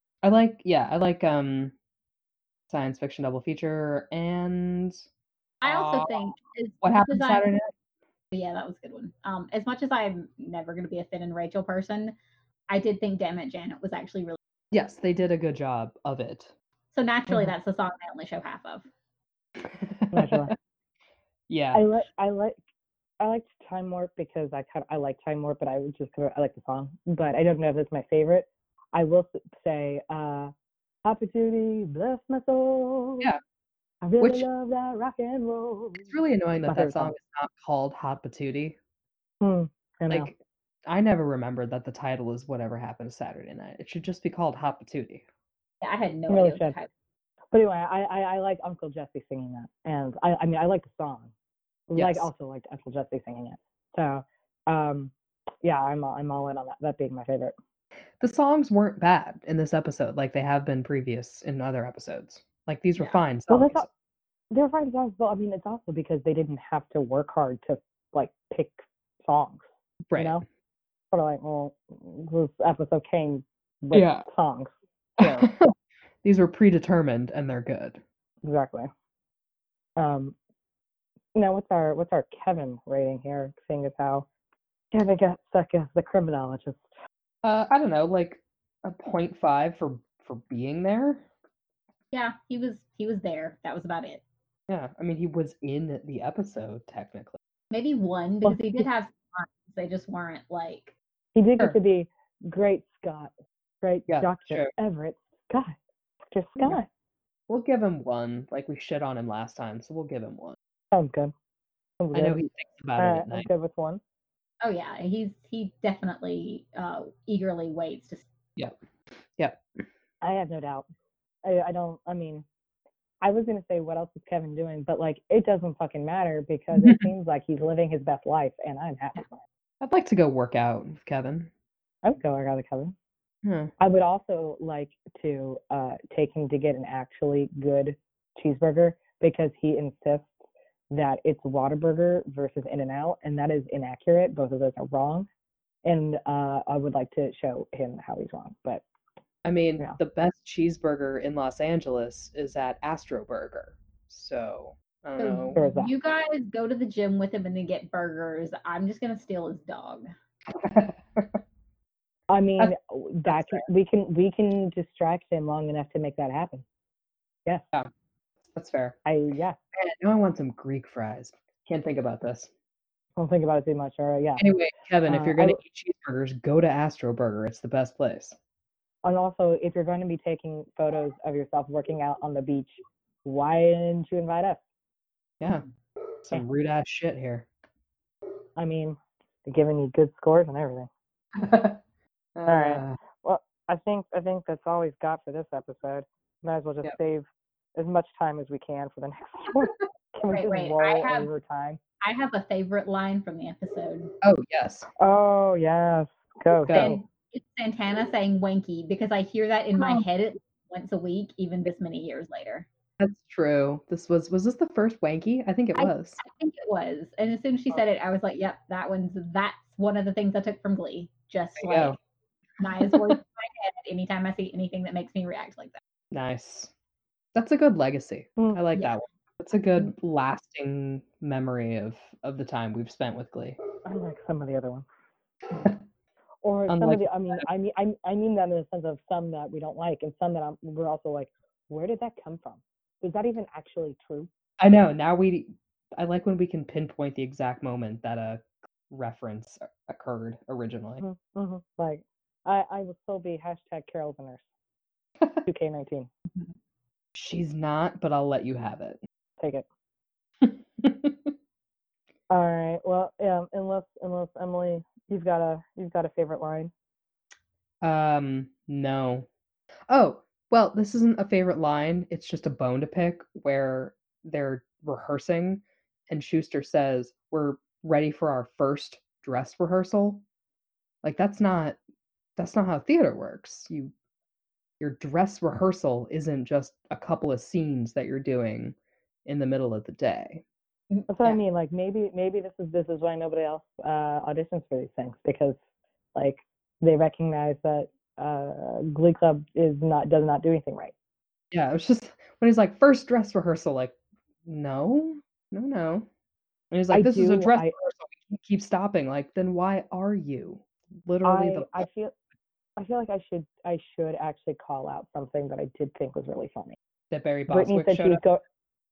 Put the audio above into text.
I like yeah, I like um science fiction double feature and I also Uh, think as what much happened Saturday night. Yeah, that was a good one. Um, as much as I'm never going to be a Finn and Rachel person, I did think "Damn It, Janet" was actually really. Yes, they did a good job of it. So naturally, Mhm. that's the song I only show half of. Yeah. I like I like I liked Time Warp because I kind of I like Time Warp, but I would just kinda- I like the song, but I don't know if it's my favorite. I will say, uh, Opportunity, bless my soul. Yeah. I really Which- love that rock and roll. It's really annoying My that that song song. is not called Hot Patootie. Hmm, I know. Like, I never remembered that the title is Whatever Happened Saturday Night. It should just be called Hot Patootie. Yeah, I had no Really idea. what the should. title- But anyway, I, I I like Uncle Jesse singing that, and I I mean I like the song. Like Yes. also liked Uncle Jesse singing it. So, um, yeah, I'm all, I'm all in on that. That being my favorite. The songs weren't bad in this episode, like they have been previous in other episodes. Like these were Yeah. fine Well, songs. that's not, they're fine songs, but I mean, it's also because they didn't have to work hard to like pick songs. right. You know, sort of like, well, this episode came with Yeah. songs. So, these were predetermined and they're good. exactly. Um, now what's our what's our Kevin rating here? Seeing as how Kevin got stuck as the criminologist. Uh, I don't know, like a 0.5 for for being there. Yeah, he was he was there. That was about it. Yeah, I mean he was in the episode technically. Maybe one Well, because he did have lines. They just weren't like He did Sure. get to be great Scott, great Yeah, Doctor sure. Everett Scott, Doctor Yeah. Scott. We'll give him one. Like we shit on him last time, so we'll give him one. Sounds good. Sounds I know he thinks about All it right, at I'm night. good with one. oh yeah, he's he definitely uh eagerly waits to Yep. Yep. I have no doubt. I, I don't. I mean, I was gonna say what else is Kevin doing, but like it doesn't fucking matter because it seems like he's living his best life, and I'm happy. I'd like to go work out with Kevin. I would go work out with Kevin. Hmm. I would also like to uh, take him to get an actually good cheeseburger because he insists that it's Whataburger versus In and Out, and that is inaccurate. Both of those are wrong, and uh, I would like to show him how he's wrong. But I mean, Yeah. the best cheeseburger in Los Angeles is at Astro Burger. So I don't So know. There is that. you guys go to the gym with him and then get burgers. I'm just gonna steal his dog. I mean, That's- w- that can, we can we can distract him long enough to make that happen. Yeah. That's fair. I yeah, Man, now I want some Greek fries. Can't think about this. don't think about it too much. All right, yeah. Anyway, Kevin, if Uh, you're gonna w- eat cheeseburgers, go to Astro Burger. It's the best place. And also, if you're going to be taking photos of yourself working out on the beach, why didn't you invite us? Yeah. Some rude ass shit here. I mean, they're giving you good scores and everything. right. Uh, Well, I think I think that's all we've got for this episode. Might as well just Yep. save as much time as we can for the next one. Can we Wait, just wait, I roll have- over time? I have a favorite line from the episode. oh yes. Oh yes, go. Go. go. And it's Santana saying wanky because I hear that in my Oh. head at least once a week, even this many years later. That's true. This was was this the first wanky? I think it was. I think it was. And as soon as she said it, I was like, yep, that one's that's one of the things I took from Glee. Just There you like Naya's voice in my head anytime I see anything that makes me react like that. Nice. That's a good legacy. Mm, I like yeah. that one. That's a good lasting memory of of the time we've spent with Glee. I like some of the other ones. Or some of the, I mean, I mean, I, I mean that in the sense of some that we don't like, and some that I'm, we're also like, where did that come from? Is that even actually true? I know. Now we I like when we can pinpoint the exact moment that a reference occurred originally. Mm-hmm. Like, I, I will still be hashtag Carol the nurse. 2K19. She's not, but I'll let you have it. Take it. All right. Well, yeah. Unless unless Emily, you've got a you've got a favorite line. Um, no. Oh, well, this isn't a favorite line. It's just a bone to pick where they're rehearsing and Schuester says, "We're ready for our first dress rehearsal." Like that's not that's not how theater works. You your dress rehearsal isn't just a couple of scenes that you're doing in the middle of the day. That's what Yeah. I mean. Like maybe maybe this is this is why nobody else uh, auditions for these things because like they recognize that uh, Glee Club is not does not do anything right. Yeah, it was just when he's like first dress rehearsal, like no, no, no. And he's like, I this is a dress I- rehearsal. We can't keep stopping. Like, then why are you? Literally, I the I feel I feel like I should I should actually call out something that I did think was really funny. that Barry Brittany said she was go.